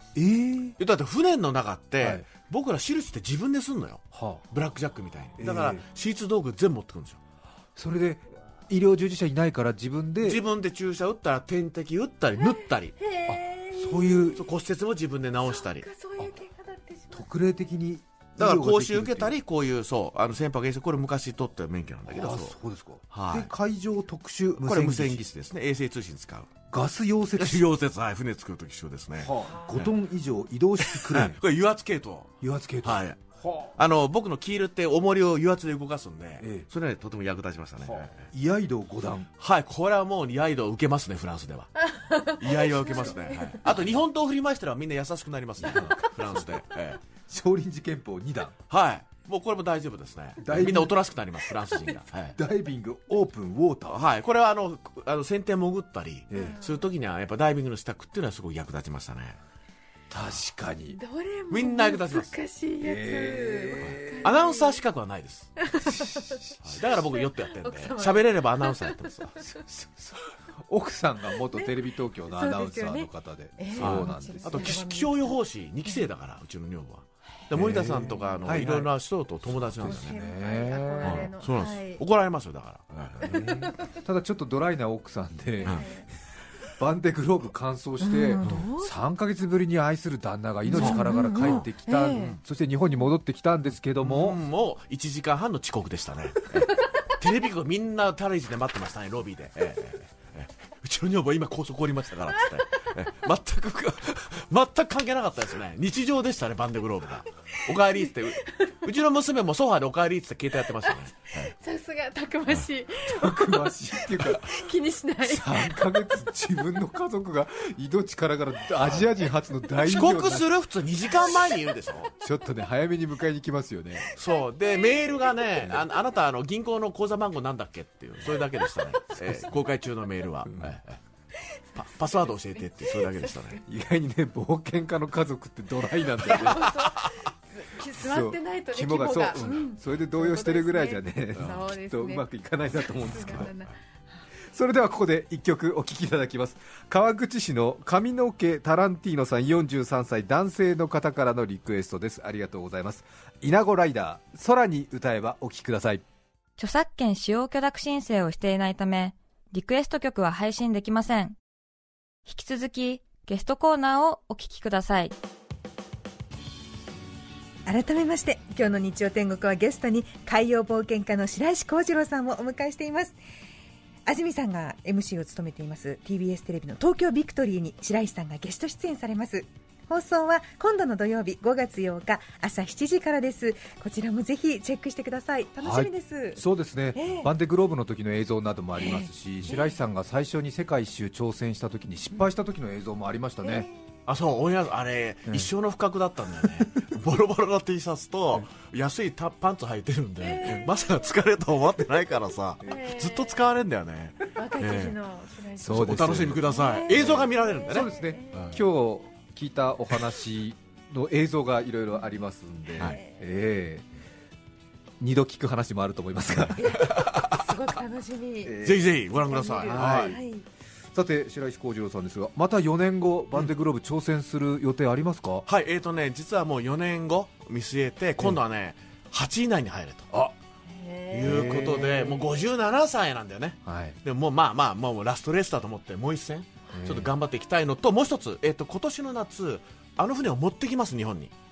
えええだって船の中って、はい僕ら手術って自分ですんのよはあ、ブラックジャックみたいええにだから手術道具全部持ってくるんですよそれで医療従事者いないから自分で自分で注射打ったら点滴打ったり縫ったりへーそういうそう骨折も自分で治したりそういう怪我だってしまう特例的にだから医療が講でき習るっ受けたりこういうそうあの船舶衛生これ昔取った免許なんだていけうあどあそうそうですか、はいで海上特殊無これ無線線技技師師ですね衛星通信使うガス溶接士溶接はい船作るとき一緒ですね、はあ、5トン以上移動式クレーンこれ油圧系統油圧系統、はいはああの僕のキールって重りを油圧で動かすんで、ええそれはねとても役立ちましたね、居合道五段はい、これはもう、居合道を受けますね、フランス では。居合は受けますね。はいあと、日本刀を振り回したらみんな優しくなりますね、フラン スで。ええ少林寺拳法2段はい、もうこれも大丈夫ですね大丈夫。みんなおとなしくなります、フランス 人が。はいダイビングオープンウォーターはい、これはあの、あの船底潜ったりえするときには、やっぱダイビングの支度っていうのはすごい役立ちましたね。確かにどれもみんな役立ちます難しいやつ、えアナウンサー資格はないです。はいだから僕、ヨットやってんで、奥様喋れればアナウンサーやっ てますわ。奥さんが元テレビ東京のアナウンサーの方でそうですよねそうなんですよあと気気象予報士2期生だから、うちの女房は。で森田さんとかあの、はいはいいろいろな人と友達なんだよ先ね。輩憧れの、そうなんです、はい怒られますよ、だから。ただちょっとドライな奥さんで、んバンデグローブ乾燥して、3ヶ月ぶりに愛する旦那が命からがら帰ってきた、うんうんうんええそして日本に戻ってきたんですけどもも、うもう1時間半の遅刻でした ね。ええテレビ局みんなタレジで待ってましたね、ロビーで。ええええええうちの女房今高速降りましたからっつってええ全くか全く関係なかったですね日常でしたねバンデグローブがおかえりってううちの娘もソファーでおかえりって携帯やってましたね、えさすがたくましい詳しいっていうか、 気にしない3ヶ月自分の家族が命からがらアジア人初のえ大偉遅業に刻する普通2時間前に言うでしょちょっとね、早めに迎えに来ますよね。そうでメールが ね、ああなたあの銀行の口座番号なんだっけっていう、それだけでし たね、えー公開中のメールは、えーパ、パスワード教えてって、それだけでしたね、意外にね、冒険家の家族ってドライなんだよね。座ってないとね肝肝ががそそうう、うんそれで動揺してるぐらいじゃねそういうことですねそうできっとうすねまくいかないなと思うんですけどだなそれではここで一曲お聴きいただきます川口市の髪の毛タランティーノさん43歳男性の方からのリクエストですありがとうございます稲子ライダー空に歌えばお聴きください著作権使用許諾申請をしていないため、リクエスト曲は配信できません。引き続き、ゲストコーナーをお聞きください。改めまして今日の日曜天国はゲストに海洋冒険家の白石浩二郎さんをお迎えしています安住さんが MC を務めています TBS テレビの東京ビクトリーに白石さんがゲスト出演されます放送は今度の土曜日5月8日朝7時からですこちらもぜひチェックしてください楽しみです、そうですね、ええバンデグローブの時の映像などもありますし、白石さんが最初に世界一周挑戦した時に失敗した時の映像もありましたね、あそうオンエアあれ、うん一生の不覚だったんだよね ボロボロの T シャツと安いタパンツ履いてるんで、まさか疲れると思ってないからさ、えーずっと使われんだよね若い時の白石さんそうですお楽しみください、映像が見られるんだそうねですね、うん今日聞いたお話の映像がいろいろありますんで、はいええ二度聞く話もあると思いますがすごく楽しみ。ぜひぜひご覧ください、はいはいさて白石浩二郎さんですがまた4年後バンデグローブ挑戦する予定ありますか、はい、えーとね、実はもう4年後見据えて今度はね、8位以内に入れということでもう57歳なんだよねはいでももうまあまあもうラストレースだと思ってもう一戦ちょっと頑張っていきたいのともう一つ、えー、と今年の夏あの船を持ってきます日本に